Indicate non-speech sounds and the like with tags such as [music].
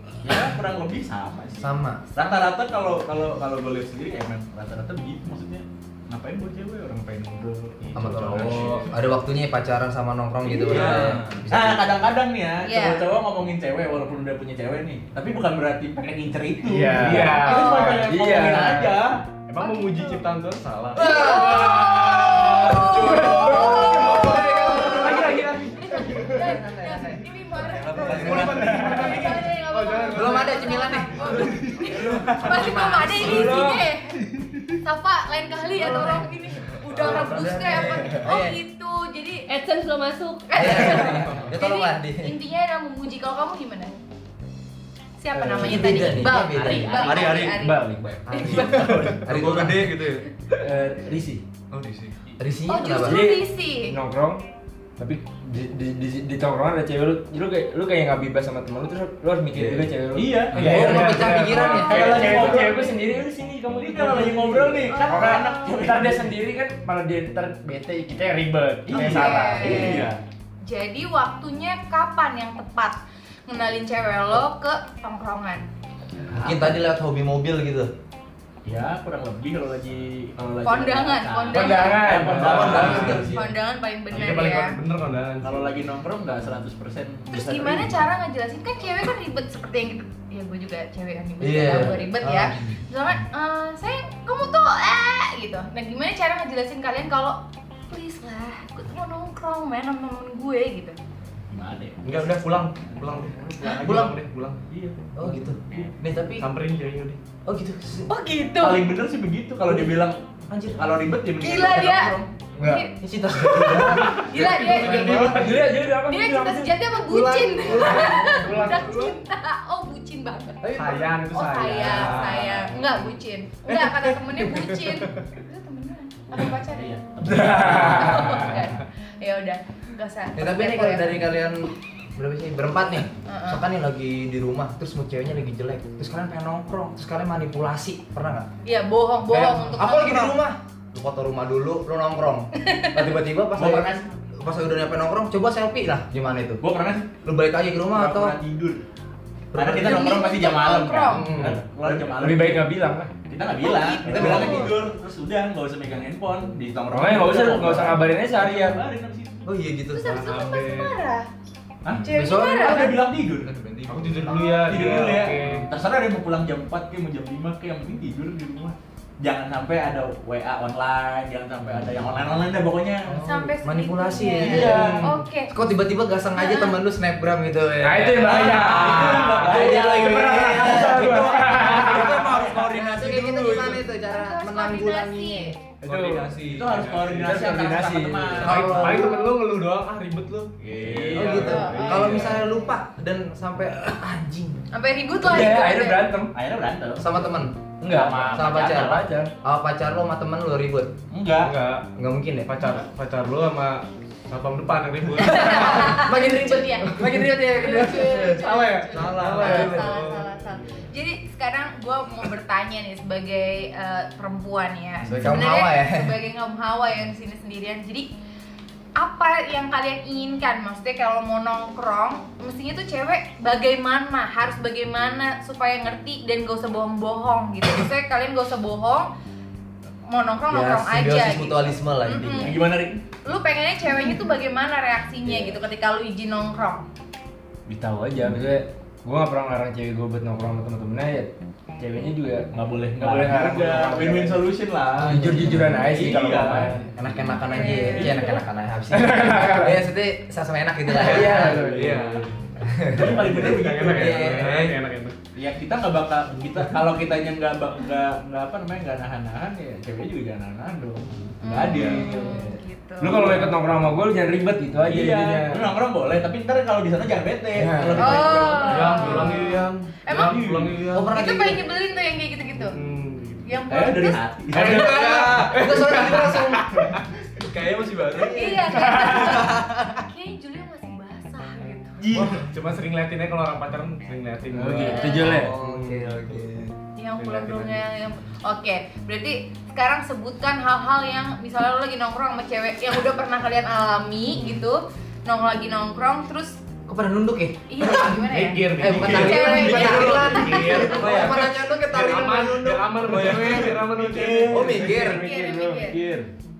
Ya kurang lebih sama sih. Sama. Rata-rata kalau kalau kalau gue lihat sendiri emang rata-rata begitu maksudnya. Ngapain buat cewek orang pengen ngobrol. gitu. Sama cowok. Ada waktunya ya pacaran sama nongkrong gitu. Iya. bener. Bisa Nah, [laughs] gitu. kadang-kadang nih ya, Iya. cowok-cowok ngomongin cewek walaupun udah punya cewek nih, tapi bukan berarti pengen ngincer itu. Iya. Itu Oh. cuma pengen Iya. ngomongin aja. Iya. Emang memuji ciptaan Tuhan salah. Lagi, lagi, lagi. ini marah Oh, jangan. Belum ada cemilan nih. masih belum ada ini isinya ya. Safa lain kali ya tolong ini udah rebus kayak apa gitu oh Iya. gitu jadi AdSense belum masuk. Ya tolonglah di. [laughs] Jadi, intinya adalah memuji kalau kamu gimana siapa Eh, namanya ini tadi beda nih, Iqbal ini beda. Iqbal, Ari, Ari, Iqbal, Ah, iya. Hari Gue gede gitu ya. Eh, Risi. Oh di sini. Risinya oh kenapa? justru Jadi- Risi Iya. nongkrong tapi di di di, di tongkrongan ada cewek lu lu kayak lu kayak nggak bebas sama temen lu terus lu harus mikir juga cewek lu Iya. Ah. Iya, Oh, iya. mau pecah pikiran ya? Kayak Kan Kalau lagi lagi ngobrol. cewek gue sendiri udah sini kamu Ini kalau lagi ngobrol nih, kan Orang anak cewek. [laughs] ntar dia sendiri kan malah dia ntar bete kita yang ribet kita yang Iya. salah Iya. Jadi waktunya kapan yang tepat ngenalin cewek lo ke tongkrongan? Mungkin tadi lewat hobi mobil gitu. Ya, kurang lebih kalau lagi kalau lagi Kondangan, acara. kondangan. Nah, kondangan Eh, kondangan. Kondangan. Iya. Pandangan paling benar Dia paling ya. bener kan dan. Kalau lagi nongkrong nggak 100% Terus bisa gimana terima. cara ngejelasin kan cewek kan ribet seperti yang kita ya gue juga cewek yang ribet Iya. yeah. gue ribet ya misalkan eh saya kamu tuh eh gitu nah gimana cara ngejelasin kalian kalau please lah gue tuh mau nongkrong main sama temen gue gitu Gimana ya? Enggak udah pulang, pulang. aja, Pulang. deh, pulang. Iya. Oh gitu. Nih tapi Samperin ceweknya udah. oh gitu. oh gitu Paling bener sih begitu kalau dia bilang Oh, Anjir. kalau ribet dia mendingan Gila dia. kita Iya. nongkrong. Enggak. Ini [laughs] cinta. gila dia dia, Jadi aja udah apa? dia bilang cinta sih? sejati sama bucin [laughs] Pulang. udah cinta oh bucin banget Sayang itu Oh sayang, sayang. sayang. Enggak bucin. Enggak kata temennya bucin. Itu temenan. Apa pacar ya? [laughs] Iya. Ya udah, enggak usah. Ya, tapi ini kalau dari kalian berapa sih? Berempat nih. Heeh. Misalkan nih lagi di rumah, terus mood ceweknya lagi jelek, terus kalian pengen nongkrong, terus kalian manipulasi, pernah nggak? Iya, bohong, Kayak, bohong untuk Aku lagi di nongkrong." rumah. Lu foto rumah dulu, lu [laughs] nongkrong. Nah, tiba-tiba pas Gua lagi- pernah sih. pas lagi udah nyampe nongkrong, coba selfie lah. Gimana itu? Gua pernah sih Lu balik lagi ke rumah atau pernah tidur. Karena kita Demi nongkrong pasti jam malam kan. nongkrong. Nah, Kalau jam malam Lebih baik nggak bilang lah. kita nggak bilang, Oh, gitu. kita bilangnya tidur. Terus udah nggak usah megang handphone di nongkrong. Orangnya nggak usah nggak usah ngabarin aja seharian. Ngabarin abis itu. Oh iya gitu. Terus habis itu kan Sampai- pasti marah. Hah? Ceweknya Besok- marah. Kan udah kan? bilang tidur. Kita ganti. Aku tidur dulu ya. Tidur dulu ya. oke. Terserah dia mau pulang jam 4 kayak mau jam 5 kayak yang penting tidur di rumah. Jangan sampai ada WA online, jangan sampai ada yang online-online deh pokoknya. Sampai segitunya. manipulasi ya. Iya. Oke. Kok tiba-tiba gak sengaja temen lu snapgram gitu ya? Nah itu yang Ah, bahaya. Nah, Itu yang bahaya. Itu pernah pernah. Itu Itu- itu emang iya, harus Nah, koordinasi itu kayak dulu gitu itu. gimana itu cara Harus menanggulanginya? Koordinasi. Itu harus koordinasi Itu harus antara koordinasi. sama teman. Paling- Paling temen lu ngeluh doang, ah ribet lu. Oh Iya. gitu. Iya. Kalau misalnya lupa dan sampai [clears throat] anjing Sampai ribut lah. Iya, gitu. akhirnya berantem. Akhirnya berantem. sama temen Enggak, sama pacar. Sama pacar. Oh, pacar lu sama temen lu ribut? Enggak. Enggak. Nggak mungkin ya? [laughs] Pacar pacar lu sama satpam depan yang [laughs] ribut. Makin ribet Lucu dia. Makin ribet ya kedua. Lucu, lucu, Salah ya? lucu. Salah. salah, Salah. salah, salah, salah. Jadi sekarang gue mau bertanya nih sebagai eh, perempuan ya. Sebagai kaum Sebenarnya hawa ya. Sebagai kaum hawa yang di sini sendirian. Jadi apa yang kalian inginkan? Maksudnya kalau mau nongkrong, mestinya tuh cewek bagaimana? Harus bagaimana supaya ngerti dan gak usah bohong-bohong gitu. Maksudnya kalian gak usah bohong, mau nongkrong Ya, nongkrong aja. simbiosis Gitu. mutualisme lah Mm-mm. intinya. Yang Nah, gimana, Rik? Lu pengennya ceweknya tuh bagaimana reaksinya Iya. gitu ketika lu izin nongkrong? Ditahu aja, Hmm. maksudnya gue gak pernah ngarang cewek gue buat nongkrong sama temen-temennya ya ceweknya juga Nggak boleh Nggak boleh ngelarang ngelarang. juga. Win-win solution lah. jujur-jujuran aja sih kalau Iya. mau main Enak-enakan aja. Iya. Iya, enak-enakan aja habis. itu. Ya, maksudnya sama-sama enak gitu lah. [laughs] Iya. Iya. Tapi paling bener begitu. Enak-enak ya. Iya. Enak-enak. ya kita nggak bakal kita kalau kitanya nggak bak- nggak nggak apa namanya nggak nahan-nahan ya ceweknya juga nggak nahan-nahan dong nggak Hmm. adil Iya. gitu. Lu kalau ikut nongkrong sama gue lu jangan ribet gitu aja iya jadinya. lu nongkrong boleh tapi ntar kalau di sana jangan bete Ya. kalau di Oh. nongkrong. Yang bilang iya yang. Emang- Yang bilang iya. Oh, pernah itu kayak paling gitu. nyebelin tuh yang kayak gitu-gitu. Hmm. gitu. Yang Eh, dari terus- hati Itu soalnya Iya. kita langsung Kayaknya masih baru. [laughs] Iya. kayak- Kayaknya Julia masih basah gitu. Wah, cuma sering liatin aja kalau orang pacaran sering liatin. Oh Gua- gitu Jole. Oke, oke. Yang pulang-pulangnya yang Oke, berarti sekarang sebutkan hal-hal yang misalnya lo lagi nongkrong sama cewek yang udah pernah kalian alami gitu. Nong lagi nongkrong terus Kok pada nunduk ya? iya gimana ya? Mikir, Eh, bukan mikir. tarian, bukan Mikir dulu, tarian. mikir. Kok pada nyanduk ya Biar tali aman, nunduk? biar aman sama cewek, biar aman sama cewek. Oh, mikir. Mikir, mikir. Mikir.